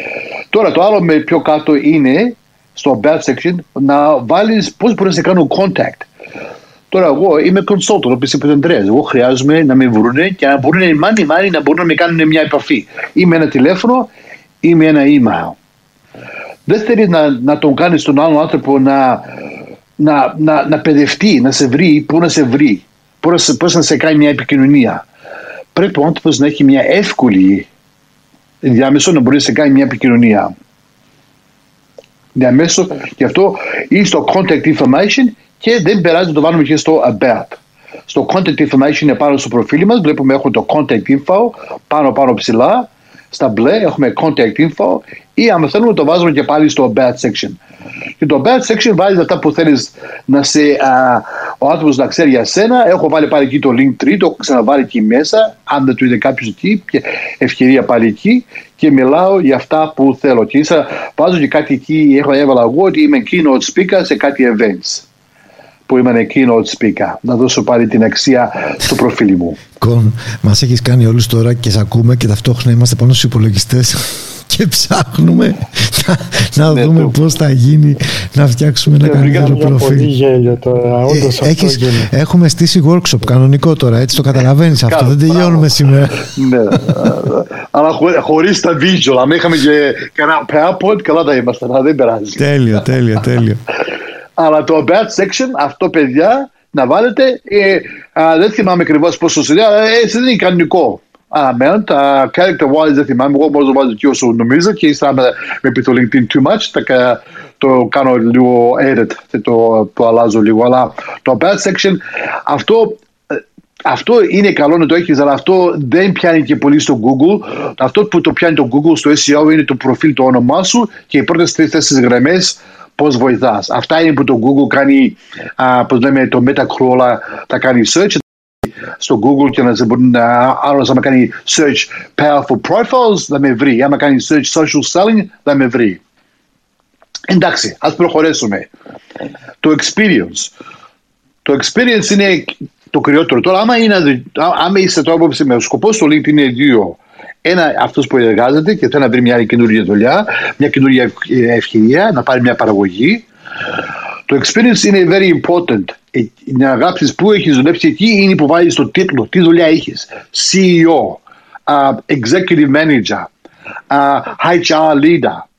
Τώρα το άλλο με πιο κάτω είναι στο bad section να βάλεις πώς μπορεί να σε κάνω contact. Τώρα εγώ είμαι consultant, όπως είπε ο Αντρέα. Εγώ χρειάζομαι να με βρουν και να μπορούν μάνι μάνι να μπορούν να με κάνουν μια επαφή. Ή με ένα τηλέφωνο ή με ένα email. Δεν θέλεις να, να τον κάνεις τον άλλον άνθρωπο να, να, να, να παιδευτεί, να σε βρει, πού να σε βρει, πώς να σε κάνει μια επικοινωνία. Πρέπει ο άνθρωπος να έχει μια εύκολη διάμεσο να μπορεί να σε κάνει μια επικοινωνία. Διαμέσω, γι' αυτό ή στο contact information και δεν περάζει να το βάλουμε και στο about. Στο contact information είναι πάνω στο προφίλ μας, βλέπουμε έχουμε το contact info πάνω πάνω ψηλά, στα μπλε έχουμε contact info ή αν θέλουμε το βάζουμε και πάλι στο about section. Και το about section βάζει αυτά που θέλεις να σε, α, ο άνθρωπος να ξέρει για σένα. Έχω βάλει πάλι εκεί το link 3, το έχω ξαναβάλει εκεί μέσα, αν δεν του είδε κάποιος εκεί, και ευκαιρία πάλι εκεί και μιλάω για αυτά που θέλω. Και ίσα βάζω και κάτι εκεί, έχω έβαλα εγώ ότι είμαι keynote speaker σε κάτι events που είμαι keynote speaker. Να δώσω πάλι την αξία στο προφίλ μου. Κον, μας έχεις κάνει όλους τώρα και σε ακούμε και ταυτόχρονα είμαστε πάνω στους υπολογιστές και ψάχνουμε να, να Ναι, δούμε το- πώς θα γίνει να φτιάξουμε ένα Και βρήκαμε καλύτερο για πολύ προφίλ. γέλιο τώρα. Όντως Ε, αυτό έχεις- γίνεται. έχουμε στήσει workshop κανονικό τώρα, έτσι το καταλαβαίνεις αυτό, δεν Μπράβο. τελειώνουμε σήμερα. ναι. Αλλά χω, χωρίς τα visual. Αν είχαμε και κανένα PowerPoint, καλά θα ήμασταν. Αλλά δεν περάζει. τέλειο, τέλειο, τέλειο. Αλλά το about section, αυτό παιδιά, να βάλετε, ε, α, δεν θυμάμαι ακριβώς πόσο σειρά, αλλά ε, δεν είναι κανονικό. Αμέν, τα character wise δεν θυμάμαι, εγώ μπορώ να το βάζω και όσο νομίζω και ύστερα με, με πει το LinkedIn too much, τα, κα- το κάνω λίγο edit, δεν το, το αλλάζω λίγο, αλλά το about section, αυτό ε, αυτό είναι καλό να το έχεις, αλλά αυτό δεν πιάνει και πολύ στο Google. Αυτό που το πιάνει το Google στο SEO είναι το προφίλ, το όνομά σου και οι πρώτες τρεις-τέσσερις γραμμές πώς βοηθάς. Αυτά είναι που το Google κάνει, α, πώς λέμε, το Metacrawler θα κάνει search στο Google και να σε μπορεί να άλλος άμα κάνει search powerful profiles θα με βρει. Άμα κάνει search social selling θα με βρει. Εντάξει, ας προχωρήσουμε. Το experience. Το experience είναι το κυριότερο. Τώρα, άμα, είναι, α- άμα είσαι τώρα απόψη με ο σκοπός του LinkedIn είναι δύο. Ένα, αυτός που εργάζεται και θέλει να βρει μια καινούργια δουλειά, μια καινούργια ευ- ευκαιρία, να πάρει μια παραγωγή. Το experience είναι very important. Ε, Να γράψεις πού έχεις δουλέψει εκεί είναι που βάζεις το τίτλο, τι δουλειά έχεις. CEO, α, executive manager, α, HR leader